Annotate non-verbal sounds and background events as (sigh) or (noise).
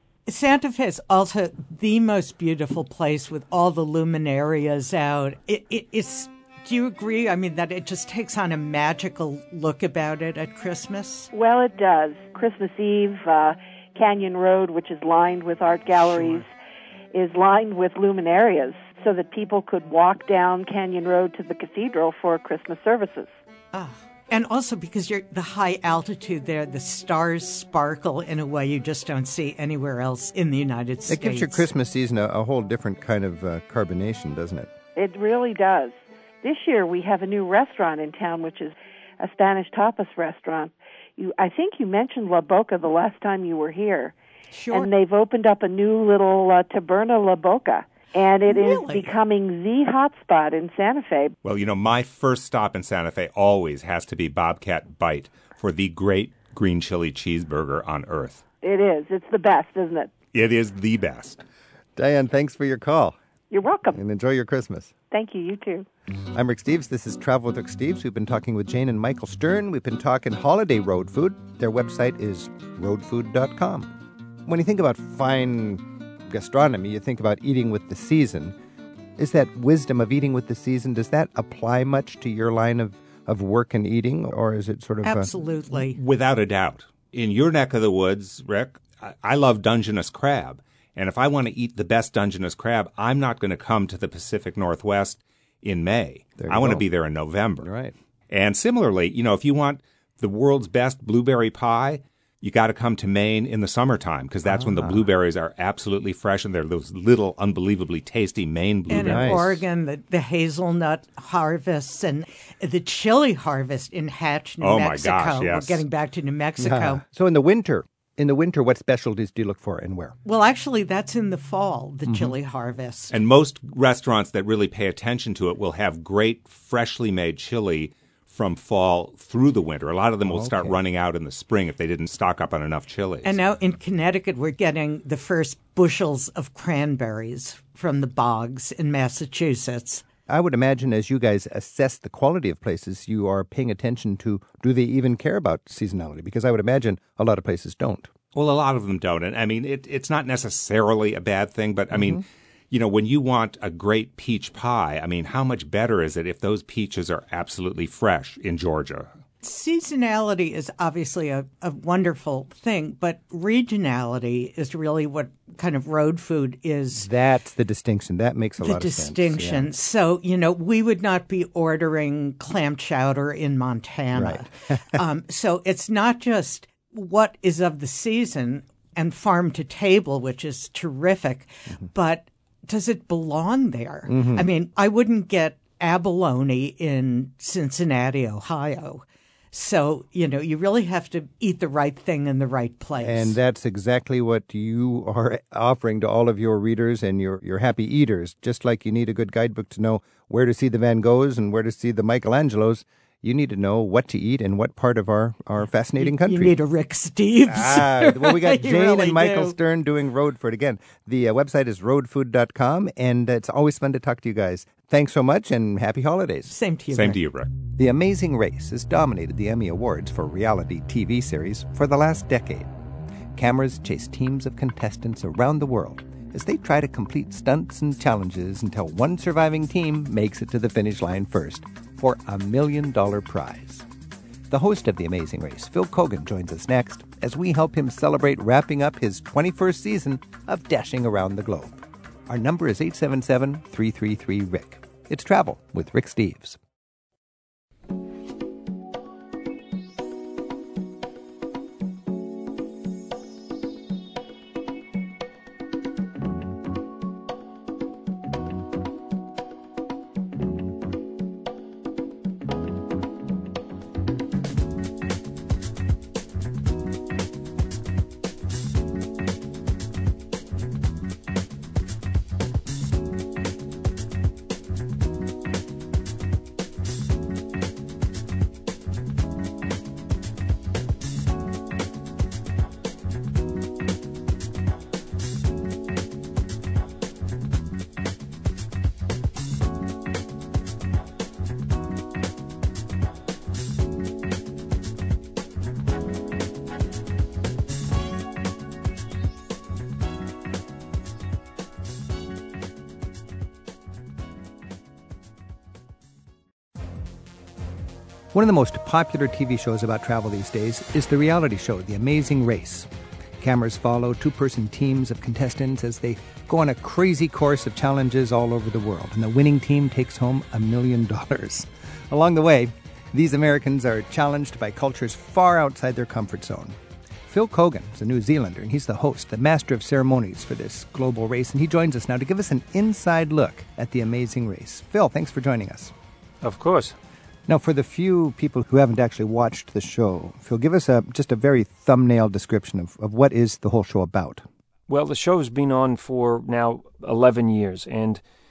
Santa Fe is also the most beautiful place with all the luminarias out. It, it, it's. Do you agree? I mean, that it just takes on a magical look about it at Christmas. Well, it does. Christmas Eve, uh, Canyon Road, which is lined with art galleries, is lined with luminarias so that people could walk down Canyon Road to the cathedral for Christmas services. Oh. And also because you're the high altitude there, the stars sparkle in a way you just don't see anywhere else in the United States. It gives your Christmas season a, a whole different kind of uh, carbonation, doesn't it? It really does. This year we have a new restaurant in town, which is a Spanish tapas restaurant. You, I think you mentioned La Boca the last time you were here. Sure. And they've opened up a new little uh, Taberna La Boca and it really? is becoming the hotspot in Santa Fe. Well, you know, my first stop in Santa Fe always has to be Bobcat Bite for the great green chili cheeseburger on earth. It is. It's the best, isn't it? It is the best. Diane, thanks for your call. You're welcome. And enjoy your Christmas. Thank you. You too. I'm Rick Steves. This is Travel with Rick Steves. We've been talking with Jane and Michael Stern. We've been talking holiday road food. Their website is roadfood.com. When you think about fine gastronomy, you think about eating with the season. Is that wisdom of eating with the season, does that apply much to your line of, of work and eating, or is it sort of. Absolutely. A... Without a doubt. In your neck of the woods, Rick, I, I love Dungeness crab. And if I want to eat the best Dungeness crab, I'm not going to come to the Pacific Northwest in May. I want to be there in November. Right. And similarly, you know, if you want the world's best blueberry pie, you got to come to Maine in the summertime because that's when the blueberries are absolutely fresh and they're those little, unbelievably tasty Maine blueberries. And in Nice. Oregon, the, the hazelnut harvests and the chili harvest in Hatch, New Oh, my Mexico. gosh, yes. We're getting back to New Mexico. Uh, so in the winter, in the winter, what specialties do you look for and where? Well, actually, that's in the fall, the chili harvest. And most restaurants that really pay attention to it will have great, freshly made chili from fall through the winter. A lot of them will start running out in the spring if they didn't stock up on enough chilies. And now in Connecticut, we're getting the first bushels of cranberries from the bogs in Massachusetts. I would imagine as you guys assess the quality of places, you are paying attention to do they even care about seasonality? Because I would imagine a lot of places don't. Well, a lot of them don't. And I mean, it, it's not necessarily a bad thing, but I Mm-hmm. mean, you know, when you want a great peach pie, I mean, how much better is it if those peaches are absolutely fresh in Georgia? Seasonality is obviously a, a wonderful thing, but regionality is really what kind of road food is That's the distinction. That makes a the lot distinction. of sense. So, you know, we would not be ordering clam chowder in Montana. (laughs) (laughs) um, so it's not just what is of the season and farm to table, which is terrific, Mm-hmm. but does it belong there? Mm-hmm. I mean, I wouldn't get abalone in Cincinnati, Ohio. So, you know, you really have to eat the right thing in the right place. And that's exactly what you are offering to all of your readers and your, your happy eaters. Just like you need a good guidebook to know where to see the Van Goghs and where to see the Michelangelos, you need to know what to eat in what part of our, our fascinating country. you need a Rick Steves. Ah, well, we (laughs) got Jane really and Michael do. Stern doing Road Food again. The uh, website is roadfood.com, and it's always fun to talk to you guys. Thanks so much, and happy holidays. Same to you. Same Rick. to you, Rick. The Amazing Race has dominated the Emmy Awards for reality TV series for the last decade. Cameras chase teams of contestants around the world as they try to complete stunts and challenges until one surviving team makes it to the finish line first for a million dollar prize. The host of The Amazing Race, Phil Keoghan, joins us next as we help him celebrate wrapping up his 21st season of dashing around the globe. Our number is 877 333 Rick. It's travel with Rick Steves. One of the most popular TV shows about travel these days is the reality show The Amazing Race. Cameras follow two person teams of contestants as they go on a crazy course of challenges all over the world, and the winning team takes home a million dollars. Along the way, these Americans are challenged by cultures far outside their comfort zone. Phil Keoghan is a New Zealander, and he's the host, the master of ceremonies for this global race, and he joins us now to give us an inside look at the amazing race. Phil, thanks for joining us. Of course. Now, for the few people who haven't actually watched the show, Phil, give us a, just a very thumbnail description of, of what is the whole show about. Well, the show's been on for now 11 years, and